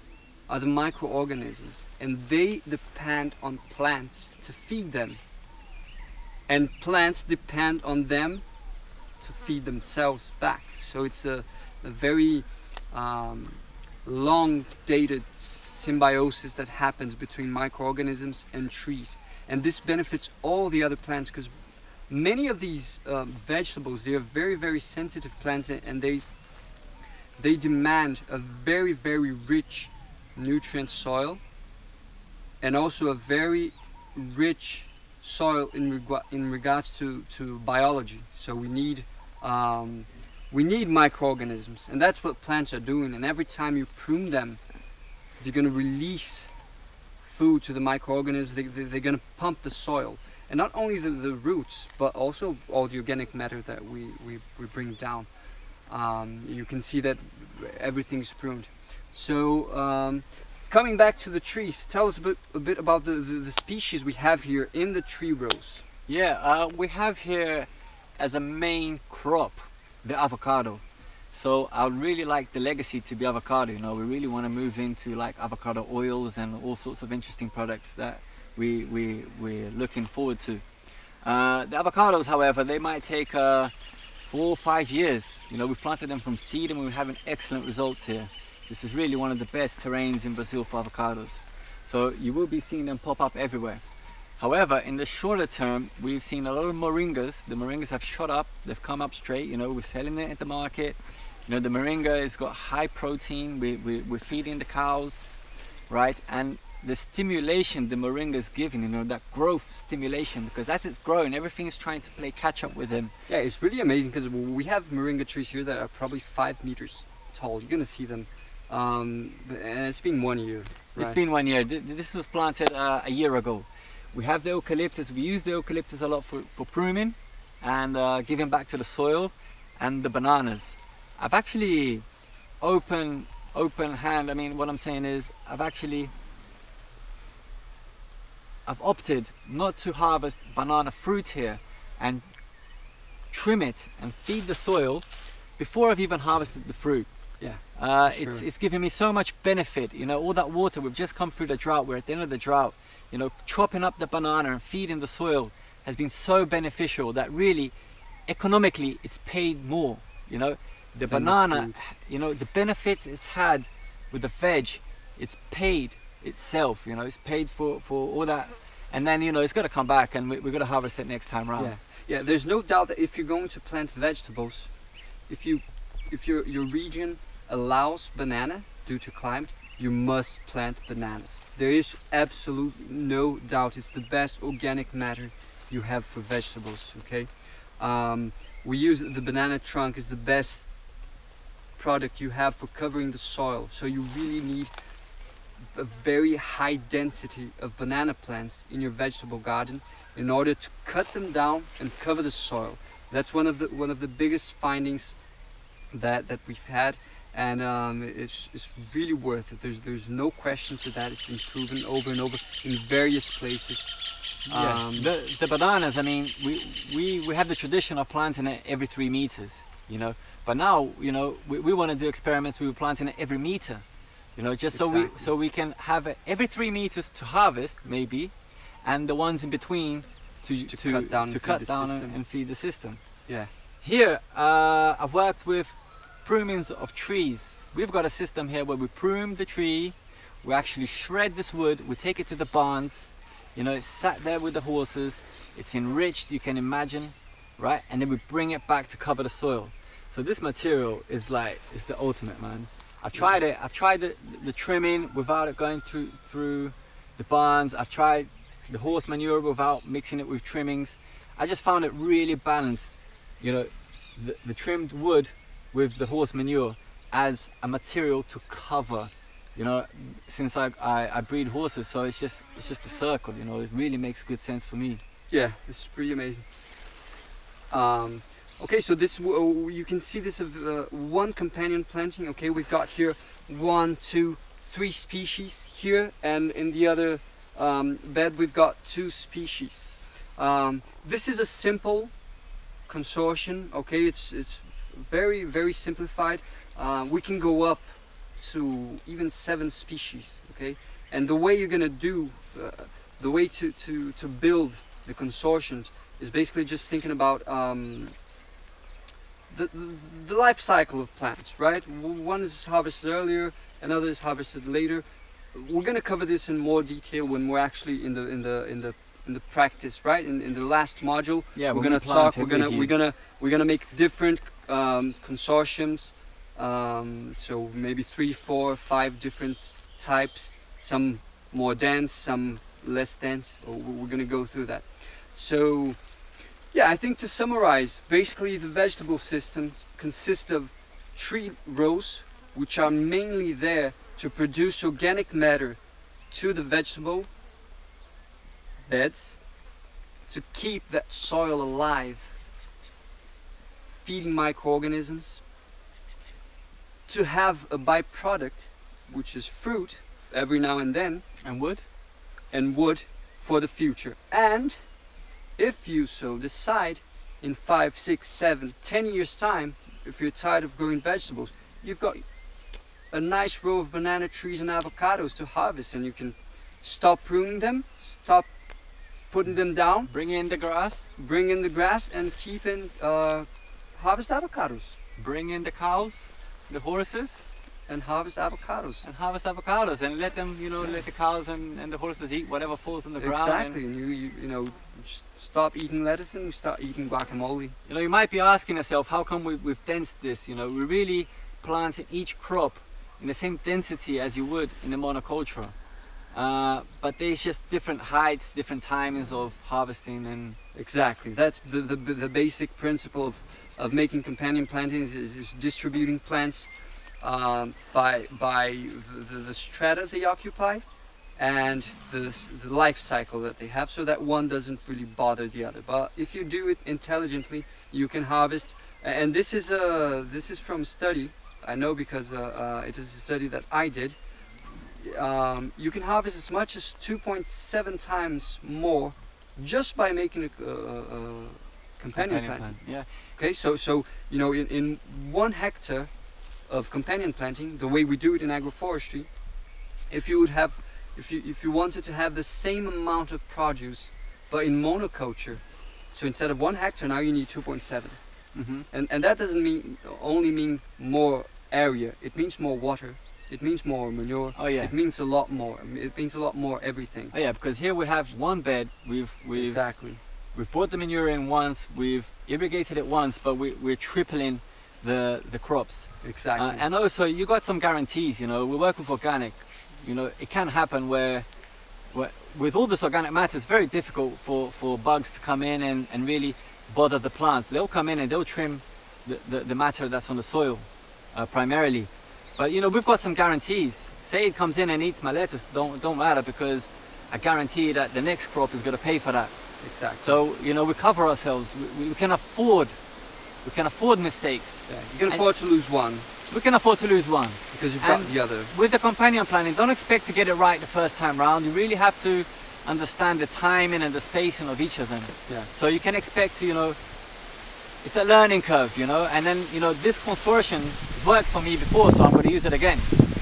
are the microorganisms, and they depend on plants to feed them, and plants depend on them to feed themselves back. So it's a, a very um, long dated symbiosis that happens between microorganisms and trees. And this benefits all the other plants because many of these um, vegetables, they are very, very sensitive plants and they, they demand a very, very rich nutrient soil and also a very rich soil in, reg- in regards to, to biology. So we need um, we need microorganisms, and that's what plants are doing. And every time you prune them, they're going to release food to the microorganisms. They, they, they're going to pump the soil, and not only the, the roots, but also all the organic matter that we, we, we bring down. Um, you can see that everything's pruned. So um, coming back to the trees, tell us a bit, a bit about the, the, the species we have here in the tree rows. Yeah, uh, we have here as a main crop the avocado. So I really like the legacy to be avocado. You know, we really want to move into like avocado oils and all sorts of interesting products that we we we're looking forward to. Uh, the avocados, however, they might take uh, four or five years. You know, we've planted them from seed and we're having excellent results here. This is really one of the best terrains in Brazil for avocados. So you will be seeing them pop up everywhere. However, in the shorter term, we've seen a lot of moringas. The moringas have shot up, they've come up straight, you know, we're selling it at the market. You know, the moringa has got high protein, we, we, we're feeding the cows, right? And the stimulation the moringa is giving, you know, that growth stimulation, because as it's growing, everything is trying to play catch up with him. Yeah, it's really amazing because we have moringa trees here that are probably five meters tall. You're gonna see them, um, and it's been one year. It's right? been one year. This was planted uh, a year ago. We have the eucalyptus. We use the eucalyptus a lot for, for pruning and uh, giving back to the soil and the bananas. I've actually open open hand. I mean, what I'm saying is I've actually I've opted not to harvest banana fruit here and trim it and feed the soil before I've even harvested the fruit. Yeah. Uh, Sure. It's it's giving me so much benefit. You know, all that water we've just come through the drought. We're at the end of the drought. You know, chopping up the banana and feeding the soil has been so beneficial that really, economically, it's paid more. You know, the Than banana. fruit. you know, the benefits it's had with the veg, it's paid itself. You know, it's paid for for all that, and then you know it's got to come back, and we, we're going to harvest it next time round. Yeah, yeah. There's no doubt that if you're going to plant vegetables, if you, if your your region allows banana due to climate, you must plant bananas. There is absolutely no doubt. It's the best organic matter you have for vegetables. Okay, um, we use the banana trunk is the best product you have for covering the soil. So you really need a very high density of banana plants in your vegetable garden in order to cut them down and cover the soil. That's one of the one of the biggest findings that that we've had, and um, it's it's really worth it. There's there's no question to that. It's been proven over and over in various places. Yeah, Um, the, the bananas, I mean, we, we, we have the tradition of planting it every three meters, you know. But now, you know, we, we want to do experiments, we were planting it every meter, you know, just so we so we can have it every three meters to harvest, maybe, and the ones in between to, To to, cut down to cut down and, and feed the system. yeah. Here, uh, I've worked with prunings of trees. We've got a system here where we prune the tree, we actually shred this wood, we take it to the barns, you know, it's sat there with the horses, it's enriched, you can imagine, right? And then we bring it back to cover the soil. So this material is like, is the ultimate, man. I've tried it, I've tried the, the trimming without it going through, through the barns, I've tried the horse manure without mixing it with trimmings. I just found it really balanced, you know, the, the trimmed wood with the horse manure as a material to cover you know since I, I, I breed horses so it's just it's just a circle you know it really makes good sense for me Yeah, it's pretty amazing. Um, okay, so this you can see this of uh, one companion planting. Okay, we've got here one, two, three species here, and in the other um, bed we've got two species. Um, this is a simple consortium. Okay, it's it's very very simplified. Uh, we can go up to even seven species. Okay, and the way you're gonna do, uh, the way to to to build the consortiums is basically just thinking about um, the, the, life cycle of plants, right? One is harvested earlier, another is harvested later. We're going to cover this in more detail when we're actually in the in the in the in the practice, right? In, in the last module, yeah we're gonna talk. We're gonna we're gonna we're gonna make different um, consortiums. Um, so maybe three, four, five different types. Some more dense, some less dense. We're gonna go through that. So, yeah, I think to summarize, basically the vegetable system consists of tree rows, which are mainly there to produce organic matter to the vegetable beds to keep that soil alive, feeding microorganisms, to have a byproduct, which is fruit, every now and then, and wood and wood for the future. And if you so decide in five, six, seven, ten years' time, if you're tired of growing vegetables, you've got a nice row of banana trees and avocados to harvest, and you can stop pruning them, stop putting them down, Bring in the grass, bring in the grass, and keep in uh, harvest avocados bring in the cows, the horses, and harvest avocados. and harvest avocados and let them, you know, let the cows and, and the horses eat whatever falls on the ground. Exactly, And, and you, you you know just stop eating lettuce and you start eating guacamole. you know, you might be asking yourself, how come we, we've densed this? You know, we really planting each crop in the same density as you would in the monoculture. Uh, but there's just different heights, different timings of harvesting and Exactly, that's the the, the basic principle of, of making companion plantings is, is distributing plants um, by by the, the, strata they occupy and the, the life cycle that they have so that one doesn't really bother the other. But if you do it intelligently you can harvest. And this is a this is from study. I know because uh, uh, it is a study that i did um, you can harvest as much as 2.7 times more just by making a, a, a companion, plant. Yeah. Okay, so so you know, in, in one hectare of companion planting, the way we do it in agroforestry, if you would have, if you if you wanted to have the same amount of produce, but in monoculture, so instead of one hectare now you need 2.7, Mm -hmm. and and that doesn't mean only mean more area. It means more water. It means more manure. Oh yeah. It means a lot more. It means a lot more everything. Oh yeah, because here we have one bed. We've we've exactly. we've brought the manure in once. We've irrigated it once, but we, we're tripling the the crops. Exactly. Uh, and also, you got some guarantees. You know, we work with organic. You know, it can happen where, where with all this organic matter, it's very difficult for, for bugs to come in and, and really bother the plants. They'll come in and they'll trim the, the, the matter that's on the soil uh, primarily. But you know, we've got some guarantees. Say it comes in and eats my lettuce, don't don't matter because I guarantee that the next crop is going to pay for that. exactly. So you know, we cover ourselves. We, we can afford. We can afford mistakes. yeah, you can and- afford to lose one We can afford to lose one. because you've got And- the other. With the companion planting, don't expect to get it right the first time round. You really have to understand the timing and the spacing of each of them. Yeah. So you can expect to, you know, it's a learning curve, you know, and then, you know, this consortium has worked for me before, so I'm going to use it again.